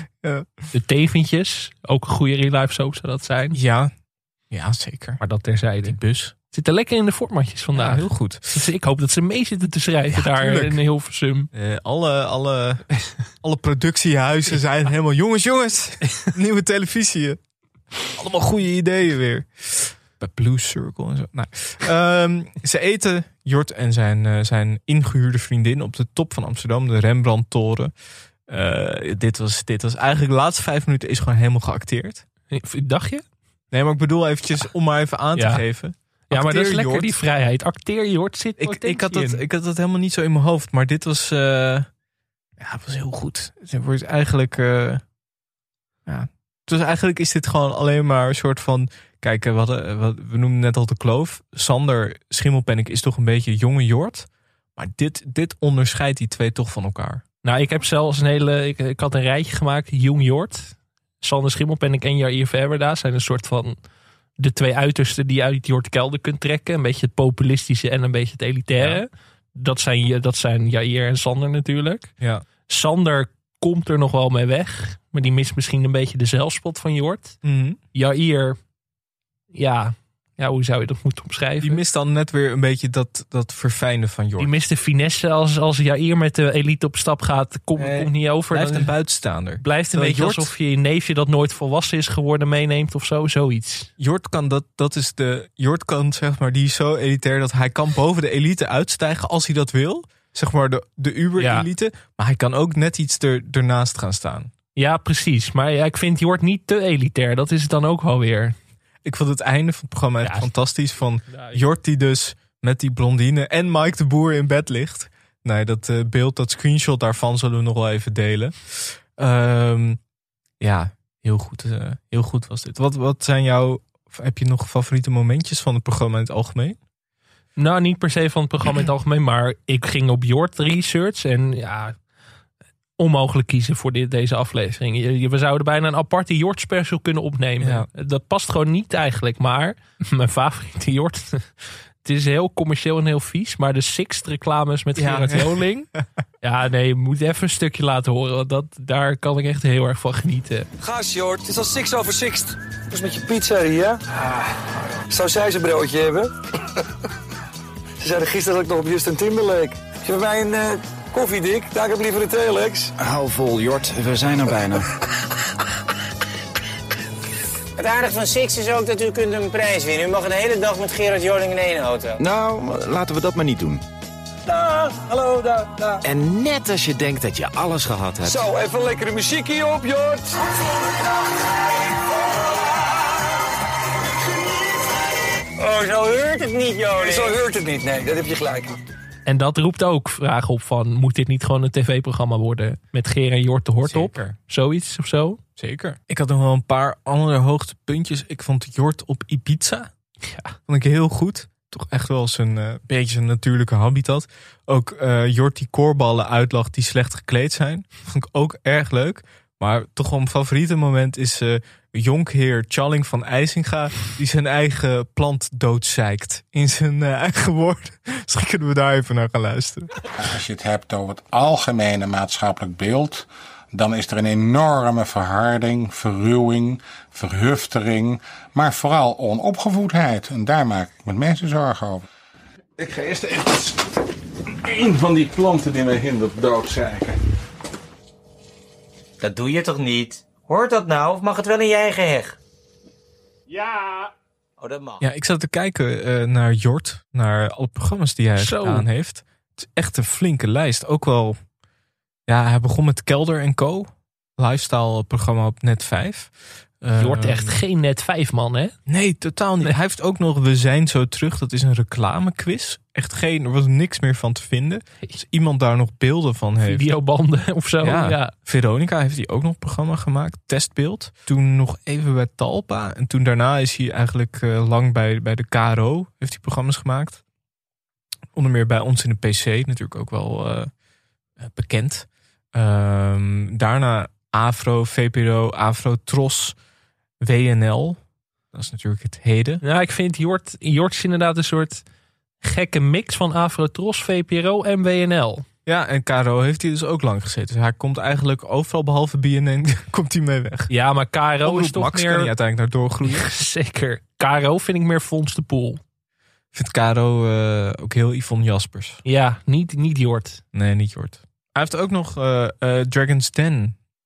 Ja. De Teventjes, ook een goede real life soap zou dat zijn. Ja, ja, zeker. Maar dat terzijde. Die bus. Zitten lekker in de formatjes vandaag. Ja, heel goed. Dus ik hoop dat ze mee zitten te schrijven Ja, daar tuurlijk. in Hilversum. Eh, alle, alle, alle productiehuizen zijn helemaal... Jongens, jongens! Nieuwe televisie. Allemaal goede ideeën weer. Bij Blue Circle en zo. Nou, ehm, ze eten Jort en zijn, eh, zijn ingehuurde vriendin op de top van Amsterdam. De Rembrandt-toren. Eh, dit, was, dit was eigenlijk de laatste vijf minuten is gewoon helemaal geacteerd. Dacht je? Nee, maar ik bedoel eventjes om maar even aan te Ja. geven. Ja, maar dat is lekker Jort. die vrijheid. Acteer Jort zit Ik, ik, had dat, in. ik had dat helemaal niet zo in mijn hoofd. Maar dit was, eh, ja, het was heel goed. Het wordt eigenlijk, ja. Dus eigenlijk is dit gewoon alleen maar een soort van... Kijk, eh, we, hadden, eh, wat- we noemden net al de kloof. Sander Schimmelpenninck is toch een beetje jonge Jort. Maar dit, dit onderscheidt die twee toch van elkaar. Nou, ik heb zelfs een hele. Ik, ik had een rijtje gemaakt. Jong Jort, Sander Schimmelpenninck en Jair Verwerda zijn een soort van de twee uitersten die je uit Jort Kelder kunt trekken. Een beetje het populistische en een beetje het elitaire. Dat, zijn, dat zijn Jair en Sander natuurlijk. Ja. Sander komt er nog wel mee weg. Maar die mist misschien een beetje de zelfspot van Jort. Mhm. Jair, ja, ja, hoe zou je dat moeten omschrijven? Die mist dan net weer een beetje dat, dat verfijnen van Jort. Die mist de finesse als, als Jair met de elite op stap gaat. Komt Nee, niet over. Blijft een buitenstaander. Blijft een beetje Jort- alsof je je neefje dat nooit volwassen is geworden meeneemt of zo, zoiets. Jort kan dat, dat is de. Jort kan zeg maar, die is zo elitair dat hij kan boven de elite uitstijgen als hij dat wil. Zeg maar de, de Uber-elite. Maar hij kan ook net iets er, ernaast gaan staan. Ja, precies. Maar ja, ik vind Jort niet te elitair. Dat is het dan ook wel weer. Ik vond het einde van het programma echt Ja. fantastisch. Van Jort die dus met die blondine en Mike de Boer in bed ligt. Nee, dat eh, beeld, dat screenshot daarvan zullen we nog wel even delen. Ehm, ja, heel goed, eh, heel goed was dit. Wat, wat zijn jouw, heb je nog favoriete momentjes van het programma in het algemeen? Nou, niet per se van het programma in het algemeen, maar ik ging op Jort research en ja, onmogelijk kiezen voor dit, deze aflevering. Je- je- We zouden bijna een aparte Jort special kunnen opnemen. Ja. Dat past gewoon niet eigenlijk, maar mijn favoriete Jort. Het is heel commercieel en heel vies, maar de Sixt reclames met Ja. Gerard Joling. Ja, nee, je moet even een stukje laten horen. Want dat, daar kan ik echt heel erg van genieten. Ga, Short. Het is al six over six. Is met je pizza hier? Ah, zou zij zijn broodje hebben? Ze zeiden gisteren dat ik nog op Justin Timberlake. Heb je bij mij een eh, koffie, Dick? Daar heb ik liever een telex. Hou vol, Jort. We zijn er bijna. Het aardige van Six is ook dat u kunt een prijs winnen. U mag een hele dag met Gerard Joling in één auto. Nou, laten we dat maar niet doen. Dag, hallo, daar, daar. En net als je denkt dat je alles gehad hebt. Zo, even lekkere muziek hier op, Jort. Oh, zo hoort het niet, Joling. Zo hoort het niet, nee, dat heb je gelijk. En dat roept ook vragen op van... moet dit niet gewoon een tv-programma worden met Ger en Jort de Hort op? Zeker. Zoiets of zo? Zeker. Ik had nog wel een paar andere hoogtepuntjes. Ik vond Jort op Ibiza. Ja. Vond ik heel goed. Toch echt wel zijn eh, beetje zijn natuurlijke habitat. Ook eh Jort die koorballen uitlacht die slecht gekleed zijn. Vond ik ook erg leuk. Maar toch wel mijn favoriete moment is eh jonkheer Challing van IJsinga... die zijn eigen plant doodzeikt in zijn eh, eigen woorden. Misschien kunnen we daar even naar gaan luisteren. Als je het hebt over het algemene maatschappelijk beeld, dan is er een enorme verharding, verruwing, verhuftering, maar vooral onopgevoedheid. En daar maak ik met mensen zorgen over. Ik ga eerst even een van die planten die mij hindert doodzeiken. Dat doe je toch niet? Hoort dat nou? Of mag het wel in je eigen heg? Ja. Oh, dat mag. Ja, ik zat te kijken eh, naar Jort, naar alle programma's die hij Zo. gedaan heeft. Het is echt een flinke lijst. Ook wel, ja, hij begon met Kelder en Co. lifestyle programma op Net 5. Je wordt Ehm, echt geen net vijf man, hè? Nee, totaal niet. Hij heeft ook nog We zijn zo terug. Dat is een reclamequiz. Echt geen, er was niks meer van te vinden. Als iemand daar nog beelden van heeft. Videobanden of zo. Ja. Ja. Veronica heeft hij ook nog een programma gemaakt. Testbeeld. Toen nog even bij Talpa. En toen daarna is hij eigenlijk eh, lang bij, bij de KRO. Heeft hij programma's gemaakt. Onder meer bij ons in de PC. Natuurlijk ook wel eh, eh, bekend. Ehm, daarna Afro, VPRO, Afro Tros, WNL. Dat is natuurlijk het heden. Ja, ik vind Jort, Jort is inderdaad een soort gekke mix van Afrotros, VPRO en WNL. Ja, en KRO heeft hij dus ook lang gezeten. Dus hij komt eigenlijk overal behalve BNN komt hij mee weg. Ja, maar KRO Omroep is toch Max meer... kan hij uiteindelijk naar doorgroeien. Zeker. KRO vind ik meer Fons de Poel. Ik vind KRO eh, ook heel Yvonne Jaspers. Ja, niet, niet Jort. Nee, niet Jort. Hij heeft ook nog eh, eh, Dragon's Den